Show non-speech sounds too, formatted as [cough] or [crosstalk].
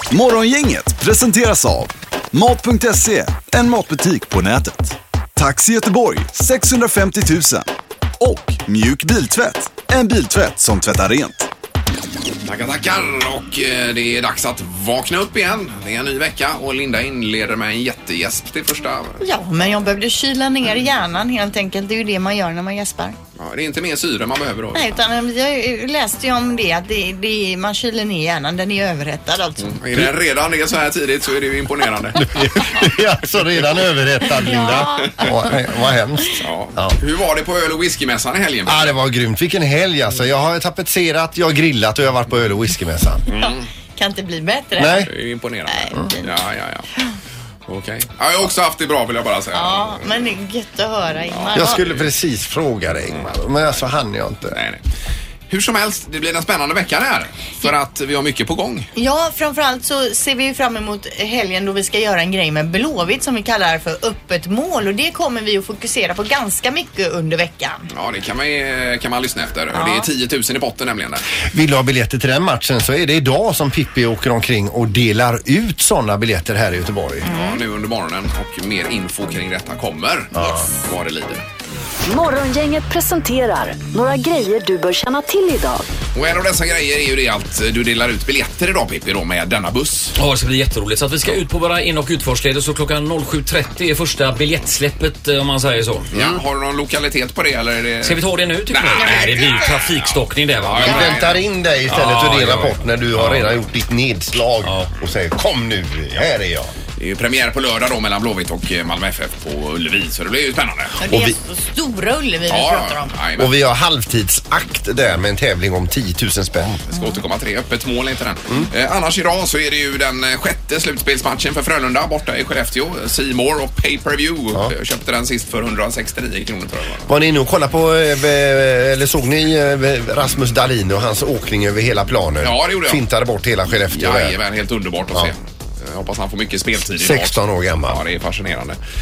Morgongänget presenteras av Mat.se, en matbutik på nätet. Taxi Göteborg 650 000. Och Mjuk Biltvätt, en biltvätt som tvättar rent. Tackar, tackar! Och eh, det är dags att vakna upp igen. Det är en ny vecka och Linda inleder med en jättegäsp till första. Ja, men jag behövde kyla ner hjärnan helt enkelt. Det är ju det man gör när man gäspar. Ja, det är inte mer syre man behöver då. Nej, utan eh, jag läste ju om det att det, det, man kyler ner hjärnan. Den är överhettad alltså. Mm. Är det redan det så här tidigt så är det ju [laughs] imponerande. Jag är alltså redan överrättad Linda. Vad, vad hemskt. Ja. Ja. Hur var det på öl och whiskymässan i helgen? Ah, det var grymt. Vilken helg alltså. Jag har tapetserat, jag har grillat och jag har varit på öl och whiskymässan. Mm. Kan inte bli bättre. Nej. Det är ju imponerande. Mm. Nej, fint. Ja, ja, ja. Okej. Ja, jag har också haft det bra vill jag bara säga. Ja, men det är gött att höra Ingmar. Jag skulle precis fråga dig Ingmar, men alltså hann jag inte. Mm. Nej, nej. Hur som helst, det blir en spännande vecka det här. För att vi har mycket på gång. Ja, framförallt så ser vi ju fram emot helgen då vi ska göra en grej med Blåvitt som vi kallar för öppet mål och det kommer vi att fokusera på ganska mycket under veckan. Ja, det kan man, eh, kan man lyssna efter. Det är 10 000 i botten nämligen. Där. Vill du ha biljetter till den matchen så är det idag som Pippi åker omkring och delar ut sådana biljetter här i Göteborg. Ja, nu under morgonen och mer info kring detta kommer. Ja. Vad det lider. Morgongänget presenterar några grejer du bör känna till idag. Och en av dessa grejer är ju det att du delar ut biljetter idag Pippi då med denna buss. Ja, det ska bli jätteroligt. Så att vi ska ut på våra in och utfartsleder så klockan 07.30 är första biljettsläppet eh, om man säger så. Ja, Mm. har du någon lokalitet på det eller? Är det... Ska vi ta det nu tycker Nej, ni? Nej, det blir ju nej. trafikstockning där va. Vi väntar in dig istället och din ja, rapport när du har redan gjort ditt nedslag och säger kom nu, här är jag. Det är ju premiär på lördag då mellan Blåvitt och eh, Malmö FF på Ullevi så det blir ju spännande. Och det är Och vi- så stora Ullevi vi pratar om. jajamän. Och vi har halvtidsakt där med en tävling om 10 000 spänn. Vi ska återkomma till det. Öppet mål är inte den. Eh, annars idag så är det ju den eh, sjätte slutspelsmatchen för Frölunda borta i Skellefteå. C More och Pay Per View. Jag köpte den sist för 169 kronor tror jag. Var ni inne och kollade på, eh, eh, eller såg ni eh, Rasmus Dahlin och hans åkning över hela planen? Ja, det gjorde jag. Fintade bort hela Skellefteå där. Jajamän, helt underbart att Ja. se. Jag hoppas han får mycket speltid idag. 16 år gammal. Ja, det är fascinerande.